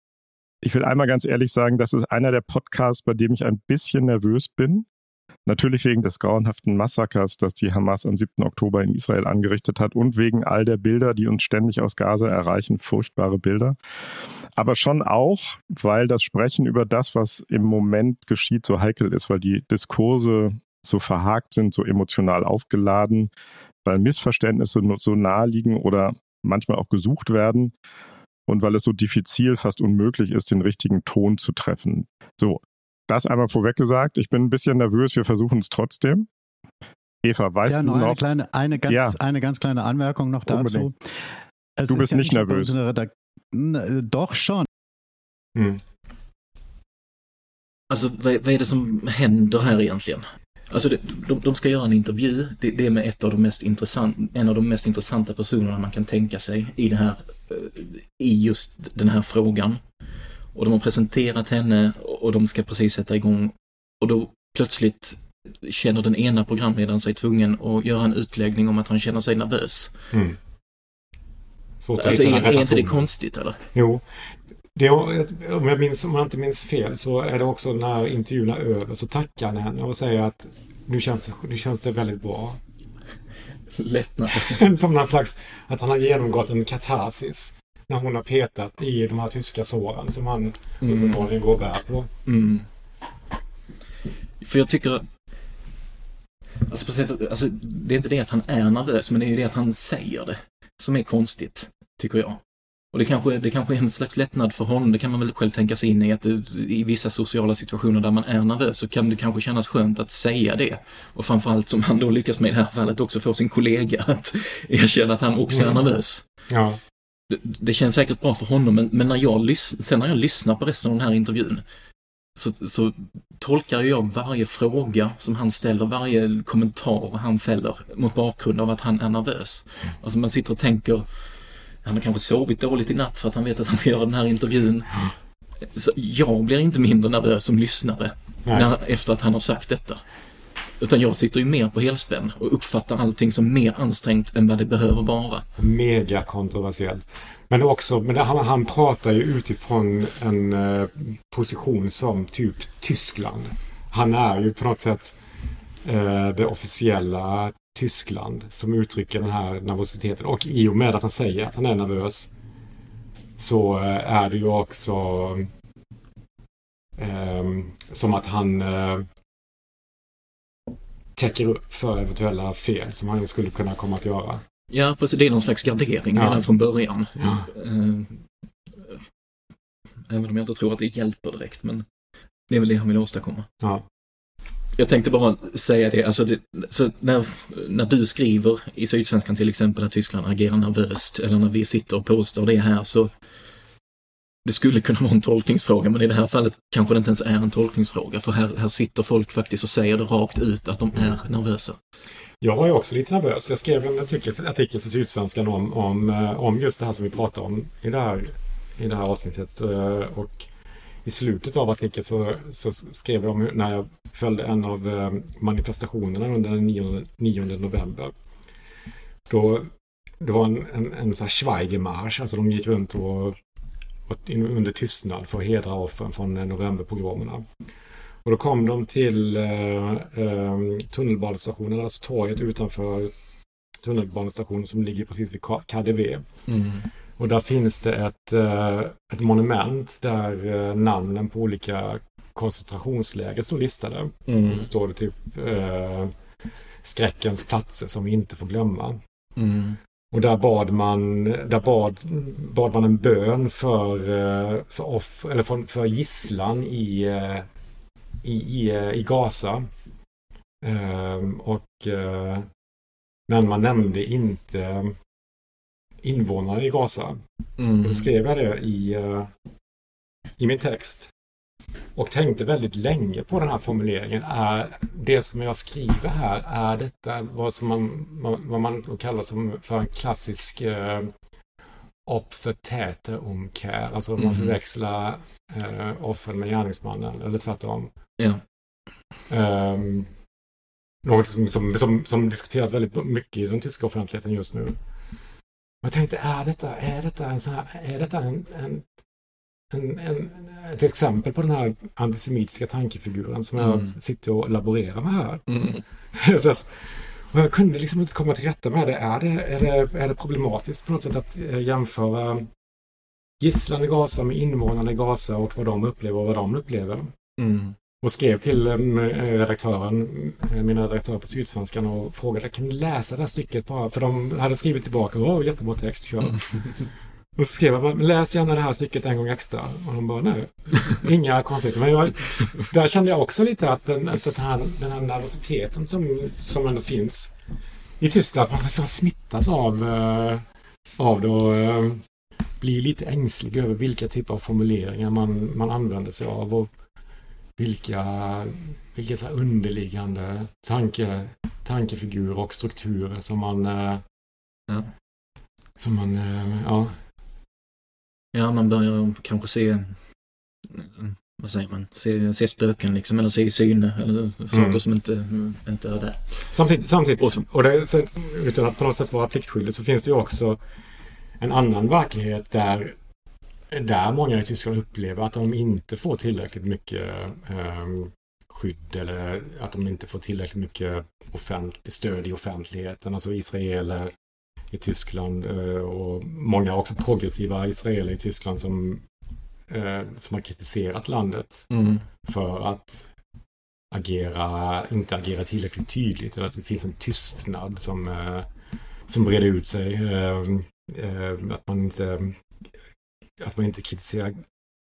Ich will einmal ganz ehrlich sagen, das ist einer der Podcasts, bei dem ich ein bisschen nervös bin. Natürlich wegen des grauenhaften Massakers, das die Hamas am 7. Oktober in Israel angerichtet hat und wegen all der Bilder, die uns ständig aus Gaza erreichen, furchtbare Bilder. Aber schon auch, weil das Sprechen über das, was im Moment geschieht, so heikel ist, weil die Diskurse so verhakt sind, so emotional aufgeladen, weil Missverständnisse so naheliegen oder manchmal auch gesucht werden und weil es so diffizil, fast unmöglich ist, den richtigen Ton zu treffen. So, das einmal vorweg gesagt. Ich bin ein bisschen nervös, wir versuchen es trotzdem. Eva, weißt ja, du noch eine kleine, eine ganz, Ja. eine ganz kleine Anmerkung noch dazu. Unbedingt. Es Du ist bist nicht nur bei nervös. äh, Doch schon. Mm. Alltså vad, vad är det som händer här egentligen? Alltså det, de, de ska göra en intervju, det, det är med ett av de mest intressant, en av de mest intressanta personerna man kan tänka sig i det här, eh, i just den här frågan. Och de har presenterat henne och de ska precis sätta igång och då plötsligt känner den ena programledaren sig tvungen att göra en utläggning om att han känner sig nervös. Mm. Alltså är, är inte det konstigt eller? Jo. Det, om, jag minns, om jag inte minns fel så är det också när intervjun är över så tackar han henne och säger att nu känns, nu känns det väldigt bra. Lättnad. Som någon slags, att han har genomgått en katarsis. När hon har petat i de här tyska såren som han Mm. uppenbarligen går och bär på. Mm. För jag tycker... Alltså, sätt, alltså, det är inte det att han är nervös, men det är det att han säger det som är konstigt, tycker jag. Och det kanske, det kanske är en slags lättnad för honom, det kan man väl själv tänka sig in i, att det, i vissa sociala situationer där man är nervös så kan det kanske kännas skönt att säga det. Och framförallt som han då lyckas med i det här fallet också få sin kollega att erkänna att han också är Mm. nervös. Ja. Det, det känns säkert bra för honom, men, men när jag sen när jag lyssnar på resten av den här intervjun så, så tolkar jag varje fråga som han ställer, varje kommentar han fäller mot bakgrund av att han är nervös. Alltså man sitter och tänker, han har kanske sovit dåligt i natt för att han vet att han ska göra den här intervjun. Så jag blir inte mindre nervös som lyssnare när, efter att han har sagt detta. Utan jag sitter ju mer på helspänn och uppfattar allting som mer ansträngt än vad det behöver vara. Mega kontroversiellt. Men också, men han, han pratar ju utifrån en eh, position som typ Tyskland. Han är ju på något sätt eh, det officiella Tyskland som uttrycker den här nervositeten. Och i och med att han säger att han är nervös så eh, är det ju också eh, som att han eh, täcker upp för eventuella fel som han skulle kunna komma att göra. Ja, precis. Det är någon slags gardering Ja. redan från början. Ja. Eh, Även om jag inte tror att det hjälper direkt, men det är väl det han vill åstadkomma. Ja. Jag tänkte bara säga det, alltså det, så när, när du skriver i Sydsvenskan till exempel att Tyskland agerar nervöst, eller när vi sitter och påstår det här, så det skulle kunna vara en tolkningsfråga, men i det här fallet kanske det inte ens är en tolkningsfråga, för här, här sitter folk faktiskt och säger det rakt ut att de är nervösa. Jag var ju också lite nervös. Jag skrev en artikel, artikel för Sydsvenskan om, om, eh, om just det här som vi pratar om i det här, i det här avsnittet. Eh, och i slutet av artikeln så, så skrev jag om när jag följde en av eh, manifestationerna under den 9, 9 november. Då det var en, en, en så här schweigermarsch, alltså de gick runt och, under tystnad för att hedra offren från novemberpogromerna. Och då kom de till eh, eh, tunnelbanestationen, alltså torget utanför tunnelbanestationen som ligger precis vid KDV. Mm. Och där finns det ett, eh, ett monument där eh, namnen på olika koncentrationsläger står listade. Mm. Och så står det typ eh, skräckens platser som vi inte får glömma. Mm. Och där bad man, där bad, bad man en bön för, eh, för, off, eller för, för gisslan i, eh, i, i, eh, i Gaza. Ehm, och, men man nämnde inte invånare i Gaza. Mm. Och så skrev jag det i, i min text. Och tänkte väldigt länge på den här formuleringen. Är det som jag skriver här, är detta vad, som man, vad man kallar som för en klassisk eh, opfer om care. Alltså om man Mhm. förväxlar eh, offren med gärningsmannen, eller tvärtom. Ja. Ehm, något som, som, som, som diskuteras väldigt mycket i den tyska offentligheten just nu. Jag tänkte, är detta, är detta en sån här, är detta en, en, en, en, ett exempel på den här antisemitiska tankefiguren som jag Mm. sitter och laborerar med här? Mm. Så och jag kunde liksom inte komma till rätta med det. Är det, är det, är det problematiskt på något sätt att eh, jämföra gisslan i Gaza med invånarna i Gaza och vad de upplever och vad de upplever? Mm. Och skrev till eh, redaktören, eh, mina redaktörer på Sydsvenskan och frågade kan ni läsa det här stycket bara? För de hade skrivit tillbaka, åh jättebra text, kör. Och så skrev jag, "Men läs gärna det här stycket en gång extra. Och de bara, nej, inga konstigheter. Men jag, där kände jag också lite att den, att den, här, den här nervositeten som, som ändå finns i Tyskland, att man liksom smittas av, eh, av det och eh, blir lite ängslig över vilka typer av formuleringar man, man använder sig av. Och vilka, vilka så underliggande tanke, tankefigurer och strukturer som man... eh, Ja. Som man, ja. Ja, man börjar kanske se, eh, vad säger man, se, se spöken liksom, eller se syne, eller saker Mm. som inte, inte är där. Samtidigt, samtidigt Och så- och det, så, utan att på något sätt vara pliktskyldig, så finns det ju också en annan verklighet där, där många i Tyskland upplever att de inte får tillräckligt mycket ehm, skydd eller att de inte får tillräckligt mycket offentlig, stöd i offentligheten. Alltså israeler i Tyskland eh, och många också progressiva israeler i Tyskland som, eh, som har kritiserat landet Mm. för att agera, inte agera tillräckligt tydligt eller att det finns en tystnad som, eh, som breder ut sig. Att man inte att man inte kritiserar